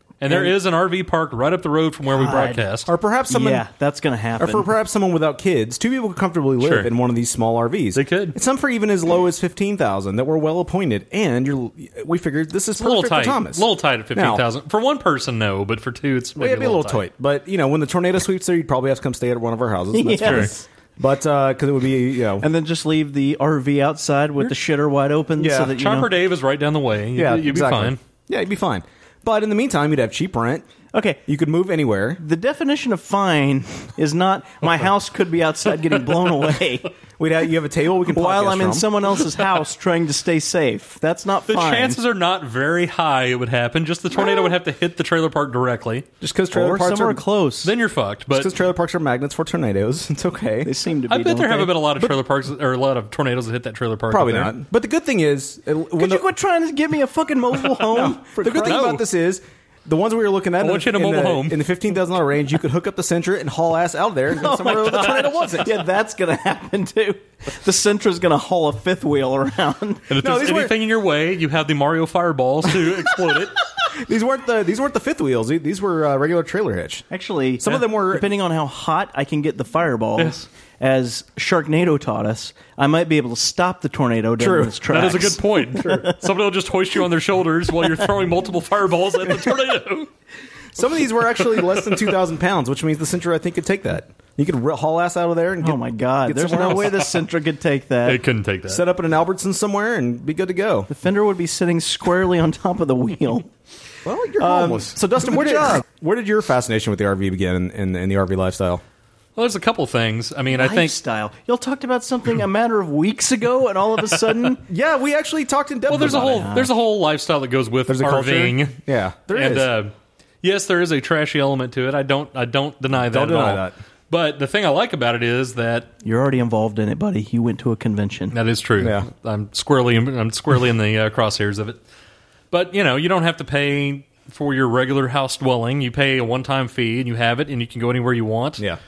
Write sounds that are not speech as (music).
And there is an RV park right up the road from where we God. broadcast. Or perhaps someone- Yeah, that's going to happen. Or for perhaps someone without kids, two people could comfortably live Sure. in one of these small RVs. They could. And some for even as low as fifteen thousand that were well appointed. And you're, we figured this is It's a little perfect tight. for Thomas. A little tight at Now, fifteen thousand for one person. No, but for two, it's Well, maybe yeah, it'd be a little tight. But you know, when the tornado sweeps there, you'd probably have to come stay at one of our houses. and That's Yes. fine. But because it would be you know, And then just leave the RV outside with the shitter wide open, Yeah. so that you Chopper know, Dave is right down the way. You'd, yeah, you'd be exactly. fine. Yeah, you'd be fine. But in the meantime, you'd have cheap rent. Okay, you could move anywhere. The definition of fine is not (laughs) my house could be outside getting blown away. We'd have, you have a table we can while podcast I'm in from. someone else's house trying to stay safe. That's not The fine. chances are not very high it would happen. Just the tornado would have to hit the trailer park directly. Just because trailer parks are close, then you're fucked. But because trailer parks are magnets for tornadoes, it's okay. They seem to I bet there have been a lot of trailer parks or a lot of tornadoes that hit that trailer park. Probably up there. not. But the good thing is, it- when Could the, you quit trying to give me a (laughs) fucking mobile home? for the good thing Christ- about this is the ones we were looking at. I in want you in a the- in mobile the, home. in the fifteen thousand dollar range. You could hook up the Sentra and haul ass out of there and (laughs) go Oh somewhere my where the gosh. tornado (laughs) wasn't. Yeah, that's gonna happen too. The Sentra's gonna haul a fifth wheel around. And if there's anything in your way, you have the Mario fireballs (laughs) to explode it. These weren't the these weren't the fifth wheels. These- These were uh, regular trailer hitch. Actually, some of them were. depending on how hot I can get the fireballs. Yes. As Sharknado taught us, I might be able to stop the tornado during its tracks. That is a good point. Somebody will just hoist you on their shoulders while you're throwing multiple fireballs at the (laughs) tornado. Some of these were actually less than two thousand pounds, which means the Sentra I think could take that. You could re- haul ass out of there and get, oh my god, There's no way the Sentra could take that. It couldn't take that. Set up in an Albertson somewhere and be good to go. The fender would be sitting squarely on top of the wheel. well, you're Um, homeless. So (laughs) Dustin, where good did job. where did your fascination with the RV begin and in, in the RV lifestyle? Well, there's a couple things. I mean, I think Lifestyle. Y'all talked about something a matter of weeks ago, and all of a sudden, (laughs) yeah, we actually talked in depth. Well, there's a whole there's a whole lifestyle that goes with There's a culture? RVing. Yeah, there and, is. Uh, yes, there is a trashy element to it. I don't I don't deny that. Don't at deny all. that. But the thing I like about it is that You're already involved in it, buddy. You went to a convention. That is true. Yeah. I'm squarely I'm squarely in the uh, crosshairs of it. But you know, you don't have to pay for your regular house dwelling. You pay a one-time fee and you have it, and you can go anywhere you want. Yeah.